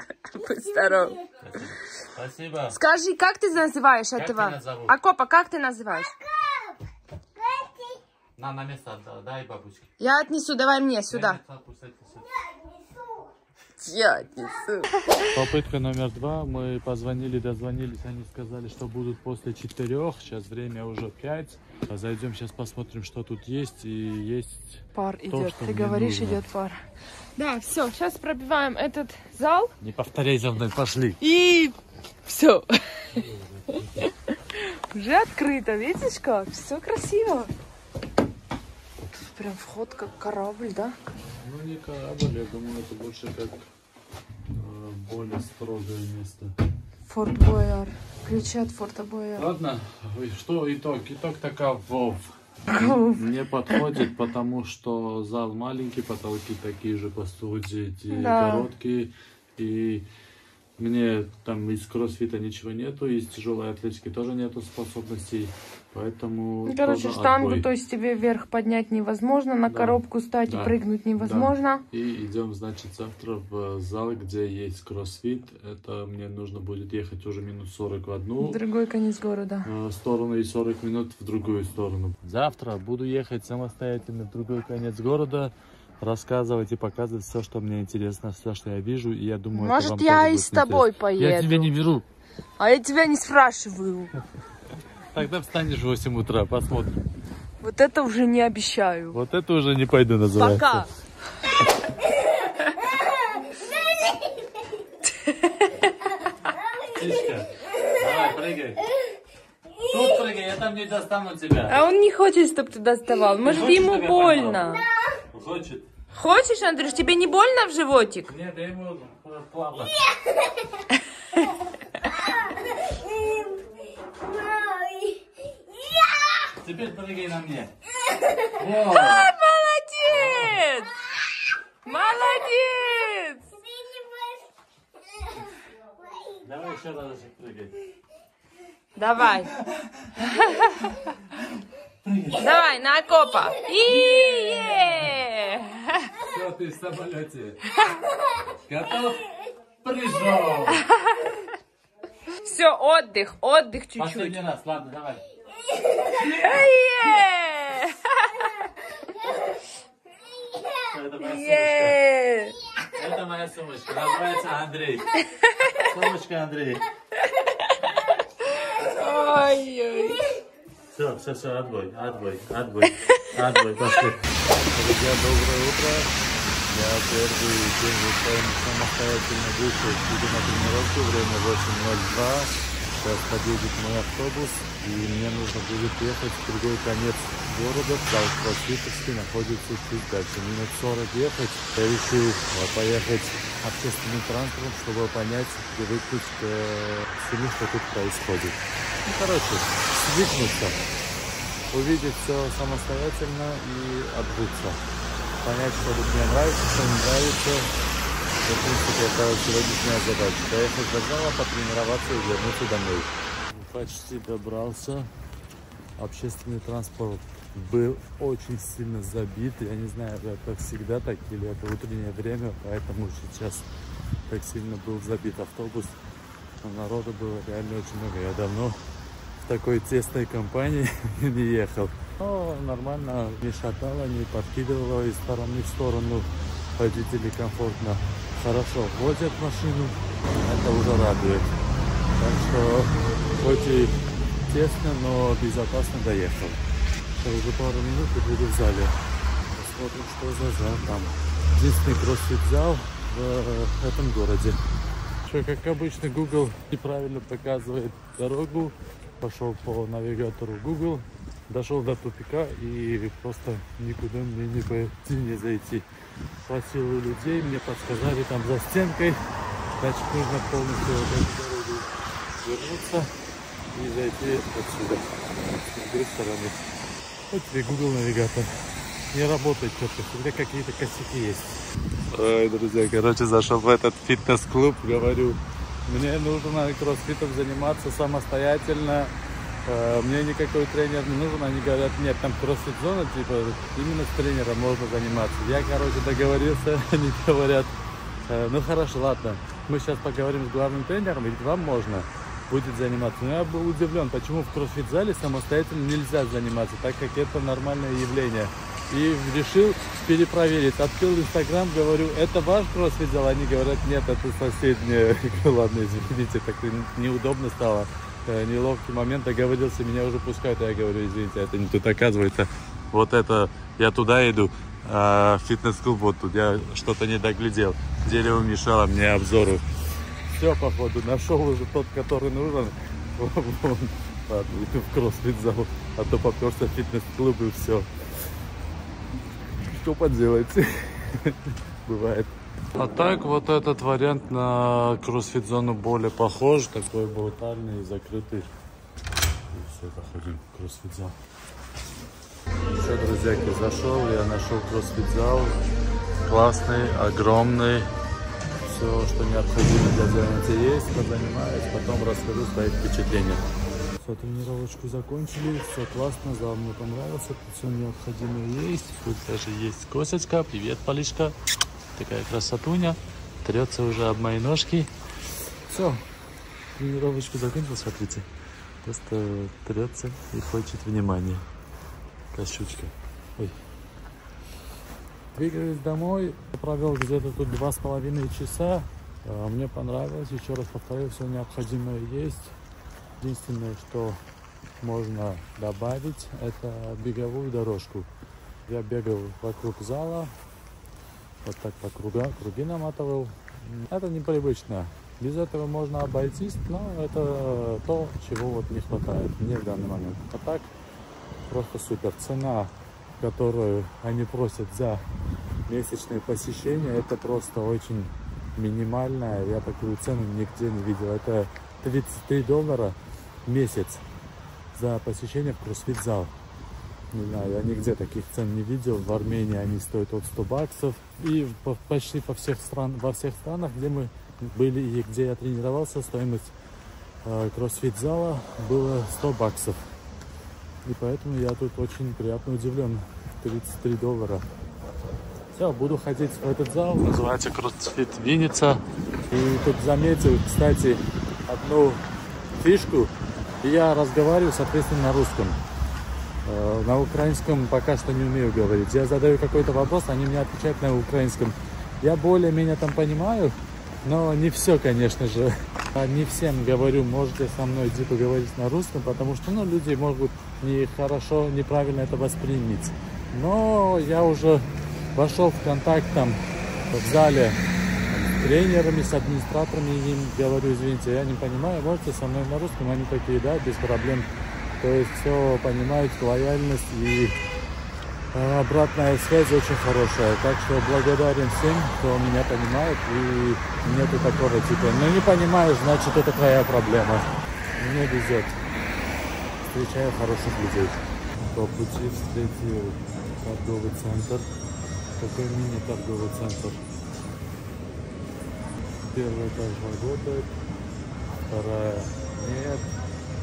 Будь здоров. Спасибо. Скажи, як ти називаєш Як этого? зовут? Акопа, ти називаєш? Кэти. На, на место отдал, дай бабушке. Я отнесу, давай мне сюда. Дай мне пусть это всё. Несу. Пятницу. Попытка номер два. Мы позвонили, дозвонились. Они сказали, что будут после четырех. Сейчас время уже пять. Зайдем сейчас посмотрим, что тут есть. И есть... Пар То, идет. что Ты мне говоришь, нужно. идет пар. Да, все, сейчас пробиваем этот зал. Не повторяй за мной, пошли. И все. Уже открыто, видишь как? Все красиво. Прям вход как корабль, да? Ну, не корабль, я думаю, это больше как э, более строгое место. Форт Бояр. Ключи от форта Бояр. Ладно, что итог? Итог таков. Не подходит, потому что зал маленький, потолки такие же по студии, Да. короткие. И мне там из кроссфита ничего нету, из тяжелой атлетики тоже нету способностей. Поэтому Ну, Короче, штангу, отбой. то есть тебе вверх поднять невозможно, на Да. коробку стать Да. и прыгнуть невозможно. И идем, значит, завтра в зал, где есть кроссфит. Это мне нужно будет ехать уже минут 40 в одну В другой конец города. э, сторону и 40 минут в другую сторону. Завтра буду ехать самостоятельно в другой конец города, рассказывать и показывать все, что мне интересно, все, что я вижу. И я думаю, Может, я и с тобой интересно. Я поеду. тебя не беру. А я тебя не спрашиваю. Тогда встанешь в 8 утра, посмотрим. Вот это уже не обещаю. Вот это уже не пойду называется. Пока. Птичка, давай, прыгай. Тут прыгай, я там не достану тебя. А он не хочет, чтобы ты доставал. Может, ему я больно. Хочет. Хочешь, Андрюш, тебе не больно в животик? Нет, я ему плавно. Теперь прыгай на мне. Вот. Молодец! Молодец! Давай еще разочек прыгай. Давай. Давай, на окопа. И Все, ты в самолете. Готов? Прыжок. Все, отдых, отдых чуть-чуть. Последний раз, ладно, давай. Это моя сумочка. Это моя сумочка. Называется Андрей. Сумочка Андрей. Ой-ой. Все, все, все, отбой, отбой, отбой, отбой, пошли. Друзья, доброе утро. Я первый день выполнил самостоятельно вышел на тренировку, время 8.02. Сейчас подъедет мой автобус, и мне нужно будет ехать в другой конец города, зал Кроссфитовский находится чуть дальше, минут 40 ехать. Я решил э, поехать общественным транспортом, чтобы понять, привыкнуть к э, всему, что тут происходит. Ну, короче, свыкнуться, увидеть все самостоятельно и отбыться. Понять, что тут мне нравится, что не нравится. В принципе, это сегодняшняя задача. Доехать до зала, потренироваться и вернуться домой. Почти добрался. Общественный транспорт был очень сильно забит. Я не знаю, это всегда так или это утреннее время, поэтому сейчас так сильно был забит автобус. Но народу было реально очень много. Я давно в такой тесной компании не ехал. Но нормально, не шатало, не подкидывало из стороны в сторону. Водители комфортно, хорошо водят машину. Это уже радует. Так что хоть и тесно, но безопасно доехал. Сейчас уже пару минут и буду в зале. Посмотрим, что за зал там. Единственный кроссфит зал в э, этом городе. Что, как обычно, Google неправильно показывает дорогу. Пошел по навигатору Google, дошел до тупика и просто никуда мне не пойти, не зайти. Спросил у людей, мне подсказали там за стенкой. Значит, нужно полностью вот эту дорогу вернуться и зайти отсюда, с другой стороны. Вот тебе Google навигатор. Не работает что-то, всегда какие-то косяки есть. Ой, друзья, короче, зашел в этот фитнес-клуб, говорю, мне нужно кроссфитом заниматься самостоятельно, мне никакой тренер не нужен, они говорят, нет, там кроссфит-зона, типа, именно с тренером можно заниматься. Я, короче, договорился, они говорят, «Э, ну хорошо, ладно, мы сейчас поговорим с главным тренером, и вам можно будет заниматься. Но я был удивлен, почему в кроссфит-зале самостоятельно нельзя заниматься, так как это нормальное явление. И решил перепроверить. Открыл Инстаграм, говорю, это ваш кроссфит зал? Они говорят, нет, это соседнее. Ладно, извините, так неудобно стало. Э, Неловкий момент, договорился, меня уже пускают. Я говорю, извините, это не тут оказывается. Вот это, я туда иду, а фитнес-клуб вот тут. Я что-то не доглядел. Дерево мешало мне обзору. Все, походу, нашел уже тот, который нужен. Ладно, иду в кроссфит зал, а то поперся в фитнес-клуб и все. Что поделать? Бывает. А так вот этот вариант на кроссфит зону более похож, такой брутальный и закрытый. И все, заходим в кроссфит зал. Все, друзьяки, зашел, я нашел кроссфит зал. Классный, огромный. Все, что необходимо для занятия есть, позанимаюсь, потом расскажу свои впечатления. Все, тренировочку закончили, все классно, зал мне понравился, все необходимое есть. Тут даже есть косочка, привет, Полишка. Такая красотуня, трется уже об мои ножки. Все, тренировочку закончил, смотрите. Просто трется и хочет внимания. Кощучка. Ой. Двигаюсь домой, провел где-то тут два с половиной часа. А, Мне понравилось, еще раз повторю, все необходимое есть. Единственное, что можно добавить, это беговую дорожку. Я бегал вокруг зала, вот так по круга, круги наматывал. Это непривычно. Без этого можно обойтись, но это то, чего вот не хватает мне в данный момент. А так, просто супер. Цена, которую они просят за месячное посещение, это просто очень минимальная. Я такую цену нигде не видел. Это 33 доллара месяц за посещение в кроссфит-зал. Не знаю, я нигде таких цен не видел. В Армении они стоят от 100 баксов. И по- почти по всех стран, во всех странах, где мы были и где я тренировался, стоимость э, кроссфит-зала была 100 баксов. И поэтому я тут очень приятно удивлен. 33 доллара. Все, буду ходить в этот зал. Называется CrossFit Винница. И тут заметил, кстати, одну фишку. И Я разговариваю, соответственно, на русском. Э, На украинском пока что не умею говорить. Я задаю какой-то вопрос, они мне отвечают на украинском. Я более-менее там понимаю, но не все, конечно же. А Не всем говорю, можете со мной идти поговорить на русском, потому что ну, люди могут не хорошо, неправильно это воспринять. Но я уже вошел в контакт там в зале с тренерами, с администраторами, и им говорю, извините, я не понимаю, можете со мной на русском? Они такие, да, без проблем. То есть все понимают, лояльность и э, обратная связь очень хорошая. Так что благодарен всем, кто меня понимает. И нету такого типа, ну не понимаешь, значит это твоя проблема. Мне везет. Встречаю хороших людей. По пути встретил торговый центр. Такой мини-торговый центр. Первый этаж работает, вторая нет.